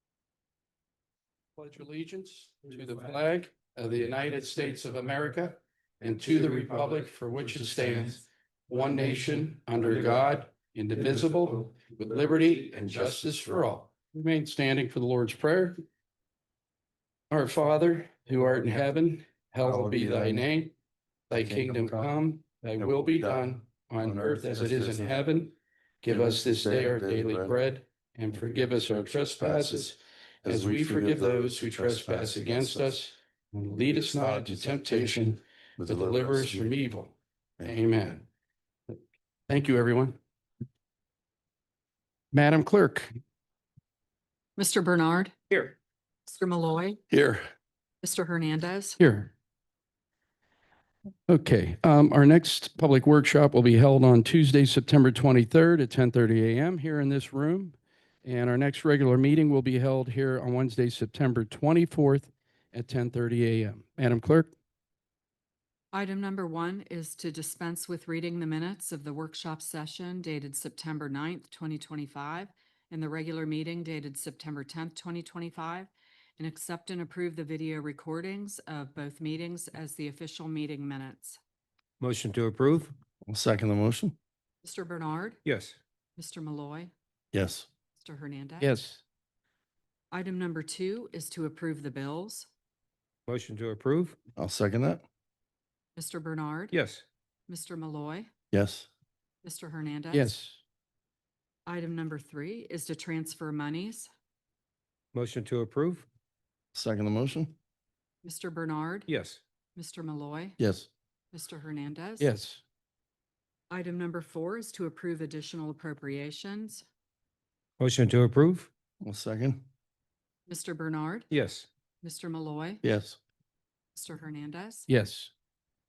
Pledge allegiance to the flag of the United States of America and to the republic for which it stands, one nation, under God, indivisible, with liberty and justice for all. Remain standing for the Lord's Prayer. Our Father, who art in heaven, hallowed be thy name. Thy kingdom come, thy will be done on earth as it is in heaven. Give us this day our daily bread and forgive us our trespasses as we forgive those who trespass against us. And lead us not into temptation, but but deliver us from evil. Amen. Thank you, everyone. Madam Clerk. Mr. Bernard, Here. Mr. Malloy, Here. Mr. Hernandez. Here. Okay, um, our next public workshop will be held on Tuesday, September 23rd at 10:30 a.m. here in this room. And our next regular meeting will be held here on Wednesday, September 24th at 10:30 a.m. Madam Clerk? Item number one is to dispense with reading the minutes of the workshop session dated September 9th, twenty twenty-five, and the regular meeting dated September tenth, twenty twenty-five, and accept and approve the video recordings of both meetings as the official meeting minutes. Motion to approve? I'll second the motion. Mr. Bernard, Yes. Mr. Malloy, Yes. Mr. Hernandez. Yes. Item number two is to approve the bills. Motion to approve? I'll second that. Mr. Bernard. Yes. Mr. Malloy, Yes. Mr. Hernandez. Yes. Item number three is to transfer monies. Motion to approve? Second the motion. Mr. Bernard. Yes. Mr. Malloy. Yes. Mr. Hernandez. Yes. Item number four is to approve additional appropriations. Motion to approve? I'll second. Mr. Bernard. Yes. Mr. Malloy. Yes. Mr. Hernandez. Yes.